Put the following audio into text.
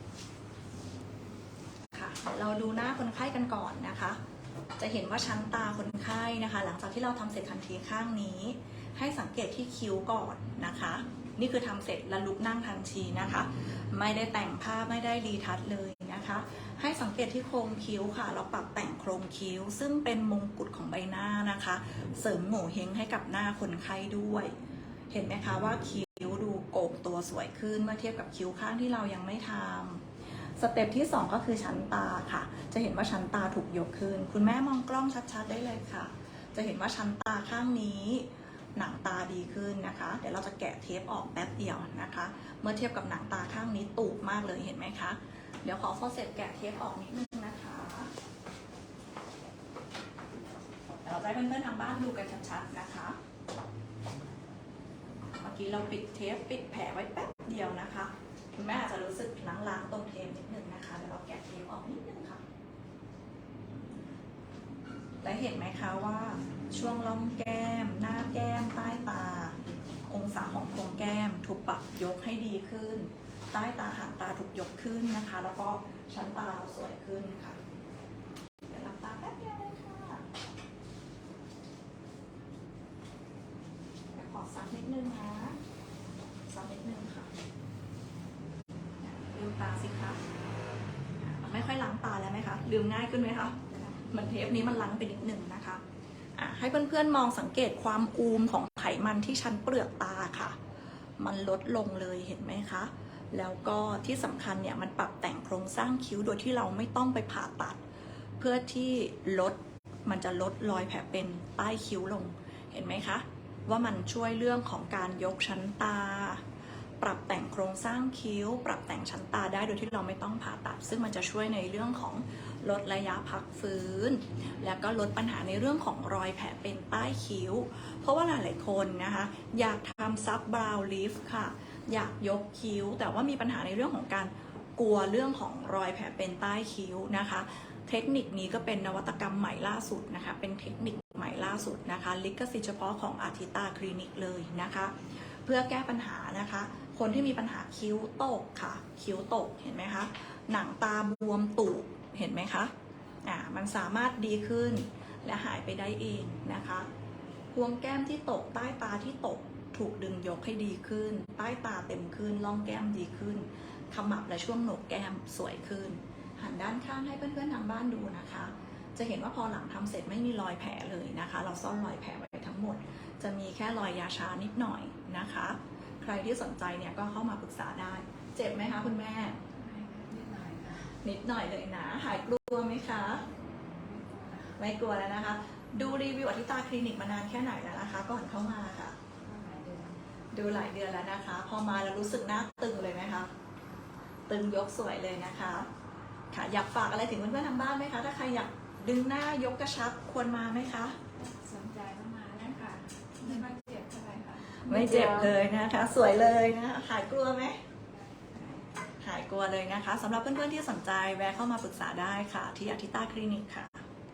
ราดูหน้าคนไข้กันก่อนนะคะ จะเห็นว่าชั้นตาคนไข้นะคะ หลังจากที่เราทำเสร็จทันทีข้างนี้ ให้สังเกตที่คิ้วก่อนนะคะ นี่คือทำเสร็จแล้วลุกนั่งทันทีนะคะ ไม่ได้แต่งภาไม่ได้รีทัชเลยนะคะ ให้สังเกตที่โครงคิ้วค่ะ เราปรับแต่งโครงคิ้ว ซึ่งเป็นมงกุฎของใบหน้านะคะ เสริมโง่เฮงให้กับหน้าคนไข้ด้วย เห็นไหมคะว่าคิ้วดูโก่งตัวสวยขึ้นเมื่อเทียบกับคิ้วข้างที่เรายังไม่ทำ สเต็ปที่ 2 ก็คือชั้นตาค่ะ จะเห็นว่าชั้นตาถูกยกขึ้น คุณแม่มองกล้องชัดๆได้เลยค่ะ จะเห็นว่าชั้นตาข้างนี้ หนังตาดีขึ้นนะคะ เดี๋ยวเราจะแกะเทปออกแป๊บเดียวนะคะ เมื่อเทียบกับหนังตาข้างนี้ตูบมากเลยเห็นไหมคะ เดี๋ยวขอฟเสร็จแกะเทปออกนิดนึงนะคะเราจะให้เพื่อนๆทางบ้านดูกันชัดๆนะคะเมื่อกี้เราปิดเทปปิดแผลไว้แป๊บเดียวนะคะ คุณแม่อาจจะรู้สึกล้างๆตรงเทปนิดนึงนะคะเดี๋ยวเราแกะเทปออกนิดนึงค่ะ และเห็นไหมคะว่าช่วงล่องแก้ม หน้าแก้ม ใต้ตา องศาของโครงแก้มถูกปรับยกให้ดีขึ้น ใต้ตาหางตาถูกยกขึ้นนะคะ แล้วก็ชั้นตาเราสวยขึ้นค่ะเดี๋ยวหลับตาแป๊บเดียวเลยค่ะขอซักนิดนึงนะซักนิดนึงค่ะลืมตาสิคะอะไม่ ค่อยล้างตาแล้วไหมคะลืมง่ายขึ้นไหมคะเหมือนเทปนี้มันล้างไปนิดหนึ่งนะคะอะให้เพื่อนๆมองสังเกตความอูมของไขมันที่ชั้นเปลือกตาค่ะ มันลดลงเลยเห็นไหมคะ แล้วก็ที่สำคัญเนี่ยมันปรับแต่งโครงสร้างคิ้วโดยที่เราไม่ต้องไปผ่าตัด เพื่อที่ลดมันจะลดรอยแผลเป็นใต้คิ้วลง เห็นไหมคะ ว่ามันช่วยเรื่องของการยกชั้นตา ปรับแต่งโครงสร้างคิ้ว ปรับแต่งชั้นตาได้โดยที่เราไม่ต้องผ่าตัด ซึ่งมันจะช่วยในเรื่องของลดระยะพักฟื้น แล้วก็ลดปัญหาในเรื่องของรอยแผลเป็นใต้คิ้ว เพราะว่าหลายๆคนนะคะ อยากทำซับบราวลิฟค่ะ อยากยกคิ้ว แต่ว่ามีปัญหาในเรื่องของการกลัวเรื่องของรอยแผลเป็นใต้คิ้วนะคะ เทคนิคนี้ก็เป็นนวัตกรรมใหม่ล่าสุดนะคะ เป็นเทคนิคใหม่ล่าสุดนะคะ ลิขสิทธิ์เฉพาะของอาทิตาคลินิกเลยนะคะ เพื่อแก้ปัญหานะคะ คนที่มีปัญหาคิ้วตกค่ะ คิ้วตกเห็นไหมคะ หนังตาบวมตูบเห็นไหมคะอ่ามันสามารถดีขึ้นและหายไปได้เองนะคะพวงแก้มที่ตกใต้ตาที่ตกถูกดึงยกให้ดีขึ้น ใต้ตาเต็มขึ้นร่องแก้มดีขึ้นขมับและช่วงโหนกแก้มสวยขึ้น หันด้านข้างให้เพื่อนๆทางบ้านดูนะคะ จะเห็นว่าพอหลังทำเสร็จไม่มีรอยแผลเลยนะคะ เราซ่อนรอยแผลไว้ทั้งหมด จะมีแค่รอยยาชานิดหน่อยนะคะ ใครที่สนใจเนี่ยก็เข้ามาปรึกษาได้ เจ็บไหมคะคุณแม่ นิดหน่อยค่ะนิดหน่อยเลยนะ หายกลัวไหมคะ ไม่กลัวแล้วนะคะ ดูรีวิวอธิตาคลินิกมานานแค่ไหนแล้วนะคะ ก่อนเข้ามาค่ะก็หลายเดือนดูหลายเดือนแล้วนะคะ พอมาแล้วรู้สึกหน้าตึงเลยไหมคะ ตึงยกสวยเลยนะคะ ค่ะ อยากฝากอะไรถึงเพื่อนๆทางบ้านไหมคะ ถ้าใครอยากดึงหน้ายกกระชับควรมาไหมคะ สนใจก็มานะคะไม่ค่อยเจ็บเท่าไหร่ค่ะ ไม่เจ็บเลยนะคะ สวยเลยนะคะหายกลัวไหมหายกลัวเลยนะคะสำหรับเพื่อนๆที่สนใจแวะเข้ามาปรึกษาได้ค่ะ ที่อาทิตาคลินิกค่ะ